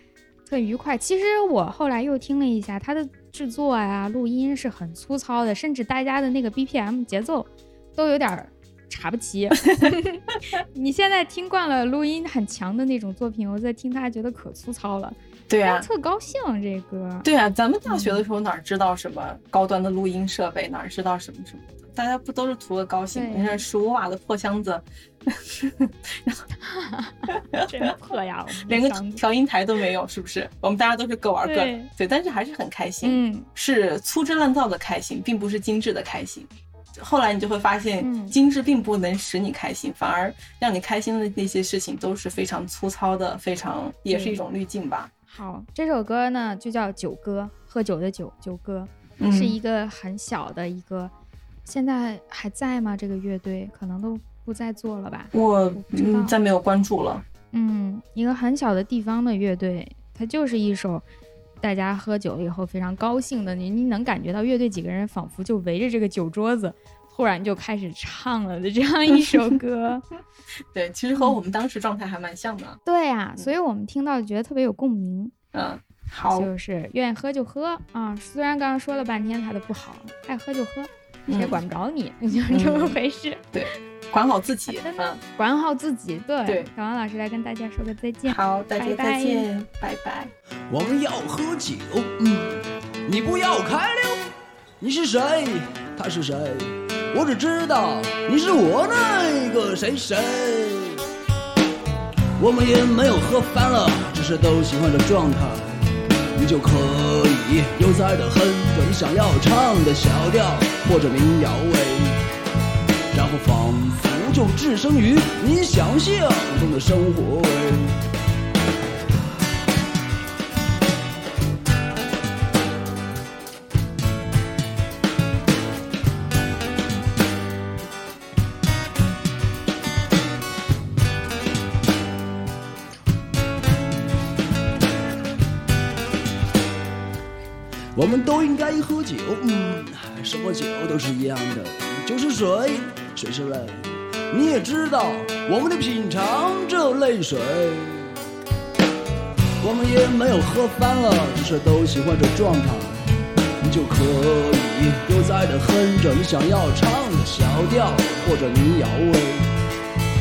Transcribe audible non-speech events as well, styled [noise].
特愉快。其实我后来又听了一下，它的制作呀、录音是很粗糙的，甚至大家的那个 BPM 节奏都有点儿查不齐。[laughs] [laughs] 你现在听惯了录音很强的那种作品，我再听它觉得可粗糙了，对啊，特高兴这歌。对啊，咱们大学的时候哪知道什么高端的录音设备，哪知道什么什么的，大家不都是图个高兴？你看十五瓦的破箱子，[laughs] 真破呀！连个调音台都没有，是不是？我们大家都是各玩各的对，对，但是还是很开心，嗯，是粗制滥造的开心，并不是精致的开心。后来你就会发现嗯，精致并不能使你开心，反而让你开心的那些事情都是非常粗糙的，非常也是一种滤镜吧。好，这首歌呢就叫《酒歌》，喝酒的酒，酒歌。嗯，是一个很小的一个，现在还在吗？这个乐队可能都不再做了吧。我嗯再没有关注了。嗯，一个很小的地方的乐队，它就是一首大家喝酒以后非常高兴的，你你能感觉到乐队几个人仿佛就围着这个酒桌子，突然就开始唱了的这样一首 [laughs] 歌。[laughs] 对，其实和我们当时状态还蛮像的。对呀、所以我们听到觉得特别有共鸣。嗯，好，就是愿意喝就喝啊。虽然刚刚说了半天他的不好，爱喝就喝，谁也管不着你，[laughs] 就是这么回事。管好自己。真的嗯，管好自己。对，对小王老师来跟大家说个再见。好，大家拜拜再见，拜拜。我们要喝酒，嗯，你不要开溜。你是谁？他是谁？我只知道你是我那个谁谁。我们也没有喝翻了，只是都喜欢这状态。你就可以悠哉的哼着你想要唱的小调或者民谣味，然后仿佛就置身于你想象中的生活。我们都应该喝酒，嗯，什么酒都是一样的，就是水，水是泪。你也知道，我们得品尝这泪水。我们也没有喝翻了，只是都喜欢这状态。你就可以悠哉地哼着你想要唱的小调或者民谣味，